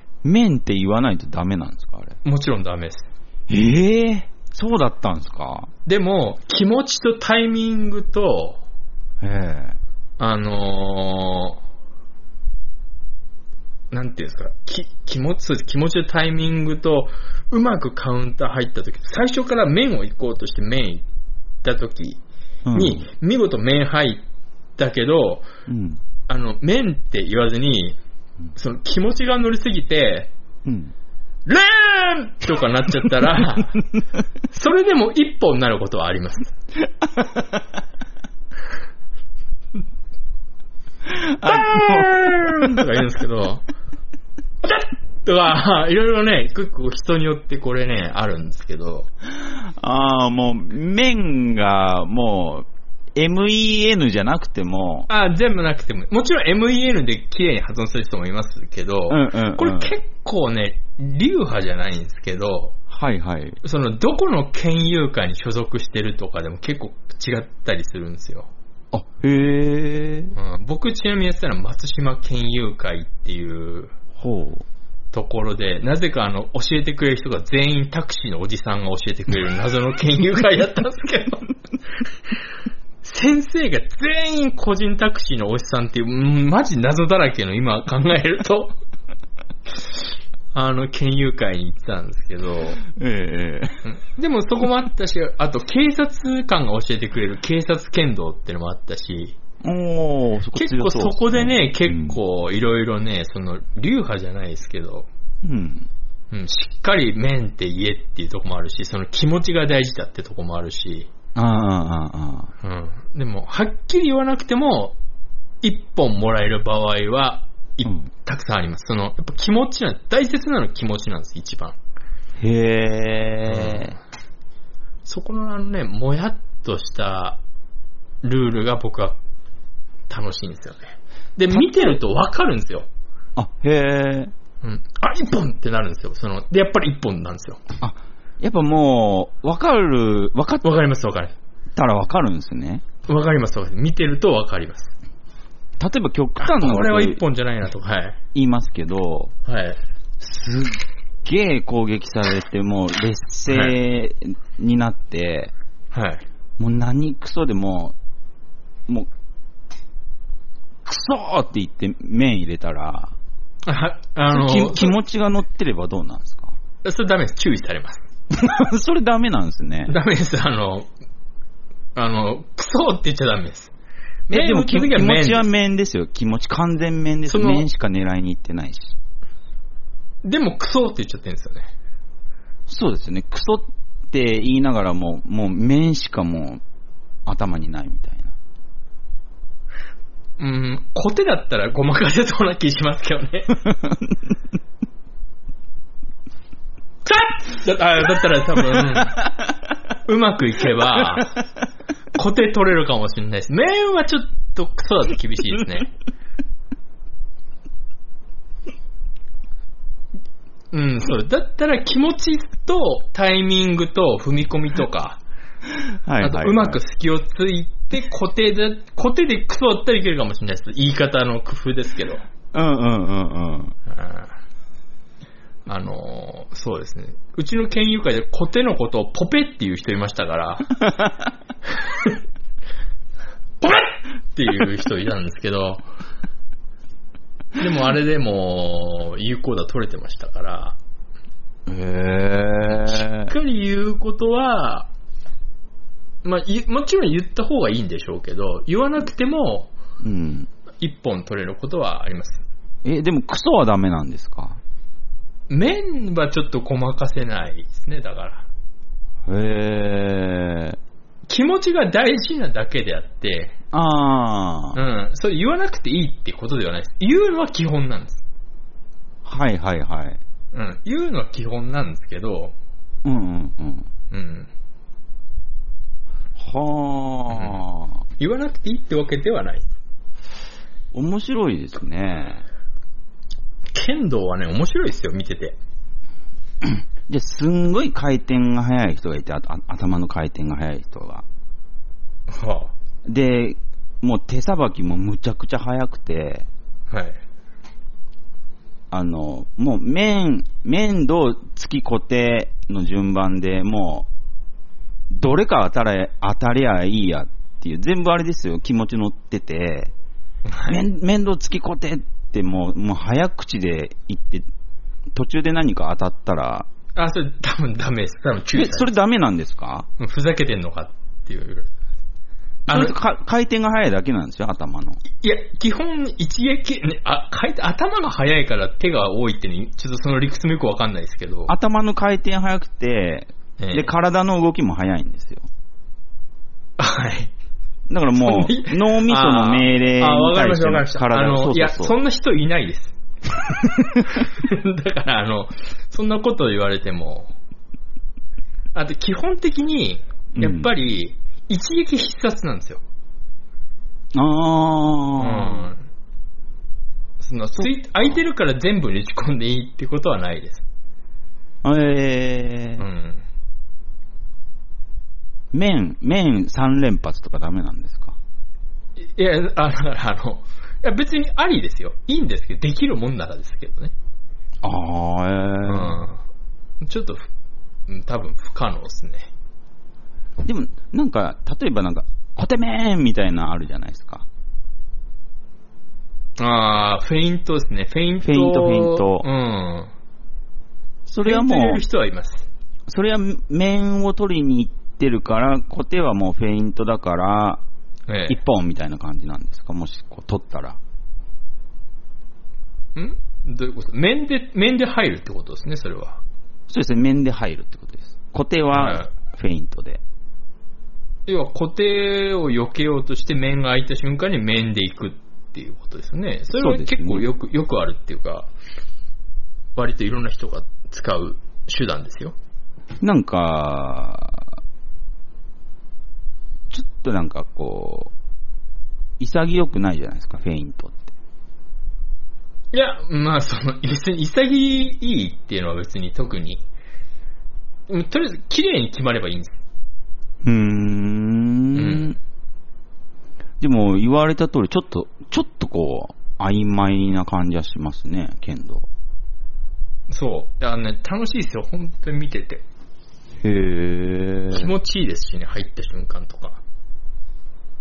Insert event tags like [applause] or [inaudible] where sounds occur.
面って言わないとダメなんですか、あれ。え。もちろんダメです。ええそうだったんですかでも、気持ちとタイミングと、ええ。あのーなんていうんですか、き気持ち、そうです気持ちのタイミングと、うまくカウンター入った時最初から面を行こうとして面行った時うんに、、見事面入ったけど、うん。あの、面って言わずにうん、その気持ちが乗りすぎて、 [laughs] うん。レーンとかなっちゃった [laughs] ら、それでも一本になることはあります。バーンとか言うんですけど、おちゃっとか、いろいろね、結構人によってこれね、あるんですけど、ああ、もう、面が、もう、MEN じゃなくても、あ全部なくても、もちろん MEN で綺麗に破損する人もいますけど、うんうん、うん。これ結構ね、流派じゃないんですけど、はいはい。そのどこの県有会に所属してるとかでも結構違ったりするんですよ。あ、へえ。うん、僕ちなみにやってたのは松島県有会っていうほう。ところで、なぜかあの、教えてくれる人が全員タクシーのおじさんが教えてくれる謎の研究会だったんですけど、先生が全員個人タクシーのおじさんっていう、うんマジ謎だらけの今考えると、あの、研究会に行ってたんですけど、ええええ。うんでもそこもあったし、あと警察官が教えてくれる警察剣道ってのもあったし、おー、そこ結構強うそすこでね、結、構いろいろね、その流派じゃないですけど、うん。うん、しっかり面って言えっていうとこもあるし、その気持ちが大事だってとこもあるし、ああ、ああ、あうん。でも、はっきり言わなくても、一本もらえる場合は、いうんたくさんあります。その、やっぱ気持ちな、大切なのは気持ちなんです、一番。あ。へえ。そこのあのね、もやっとしたルールが僕は楽しいんですよね。で、見てるとわかるんですよ。あ、へえ。うん。あ、一本ってなるんですよ。その、で、やっぱり一本なんですよ。あ、やっぱもう、わかる、わかっわかります、わかる。たらわかるんですね。わかります、わかります。見てるとわかります。例えば極端なこれこはと一本じゃないなとか。はい。言いますけど、はい。すっげえ攻撃されて、もう劣勢になって、はい。もう何クソでも、もう、クソーって言って麺入れたら、あ、あの、気気持ちが乗ってればどうなんですかそそれダメです。注意されます。 [laughs] それダメなんですね。ダメです。あの、あの、クソって言っちゃダメです。えでも気面気の時持ちは面面ですよ。気持ち完全面です。その面しか狙いに行ってないし。でもクソって言っちゃってるんですよね。そうですよね。クソって言いながらも、もう面しかもう頭にないみたい [laughs] な。うん、コテだったらごまかせそうな気しますけどね。 [laughs] さっだあだったら多分、うまくいけば、固定取れるかもしれないです。面はちょっとクソだと厳しいですね。うん、そう。だったら気持ちとタイミングと踏み込みとか、はいはあいとはいうまく隙をついて固定で、固定でクソだったらいけるかもしれないです。言い方の工夫ですけど。うんうんうんうん。うんあのーそうですね。うちの県友会でコテのことをポペっていう人いましたから、ポペっていう人いたんですけど、でもあれでも有効打取れてましたから、へしっかり言うことは、まあ、いもちろん言った方がいいんでしょうけど、言わなくてもー。うん。一本取れることはあります。え、でもクソはダメなんですか面はちょっとごまかせないですね、だから。へー。気持ちが大事なだけであって、あうー。ん、それ言わなくていいってことではないです。言うのは基本なんです。はいはいはい。うん、言うのは基本なんですけど、うんうんうん。うん、は言わなくていいってわけではないです。ー。面白いですね。剣道はね、面白いですよ、見てて。で、すんごい回転が速い人がいて、ああ頭の回転が速い人が。はで、もう手さばきもむちゃくちゃ速くて、あ、はい。あの、もう面、面ど月固定の順番でもう、どれか当たれ、当たりゃいいやっていう、全部あれですよ、気持ち乗ってて、面、面倒月固定ってもう、もう早口で言って、途中で何か当たったら、あ、それ多分ダメです。多分注意えさそれれダメなんですかるふざけてんのかっていう。あそのれ、か回転が速いだけなんですよ、頭の。いや、基本一撃、ね、あ、回転頭が速いから手が多いってね、ちょっとその理屈もよくわかんないですけど。頭の回転速くて、ええで、体の動きも速いんですよ。はい。だからもう、 [laughs] 脳みその命令にあーあーわかり対まししてた、わかりのま体した。あの、そういそや、うそそうんな人いない [laughs] です。だから、あの、そんなこと言われても。あと、基本的に、やっぱり、一撃必殺なんですよ。うあん。その、つい、空いてるから全部打ち込んでいいってことはないです。ー。えうー、ん。面、面3連発とかダメなんですかいや、あだから、あの、いや別にありですよ。いいんですけど、できるもんならですけどね。ああ、うえん。ちょっと、うん多分不可能ですね。ー。でも、なんか、例えばなんか、コテメンみたいなのあるじゃないですか。ああ、フェイントですね。フェイント。フェイントフェイントうん。それはフェイント入もれうる、人はいます。それは面を取りに行ってるから、コテはもうフェイントだから、え一本みたいな感じなんですかもし、こう、取ったら。え。んどういうこと面で、面で入るってことですね、それは。そうですね、面で入るってことです。コテはは、フェイントで。要は固定を避けようとして面が開いた瞬間に面で行くっていうことですよね。それはそうですね結構よく、よくあるっていうか、割といろんな人が使う手段ですよ。なんか、ちょっとなんかこう、潔くないじゃないですか、フェイントって。いや、まあ、その、 [laughs] 別に潔いっていうのは別に特に、うんとりあえず綺麗に決まればいいんです。うーん,、んでも言われた通り、ちょっと、ちょっとこう、曖昧な感じはしますね、剣道。そう。あのね、楽しいですよ。本当に見てて。へー気持ちいいですしね、入った瞬間とか。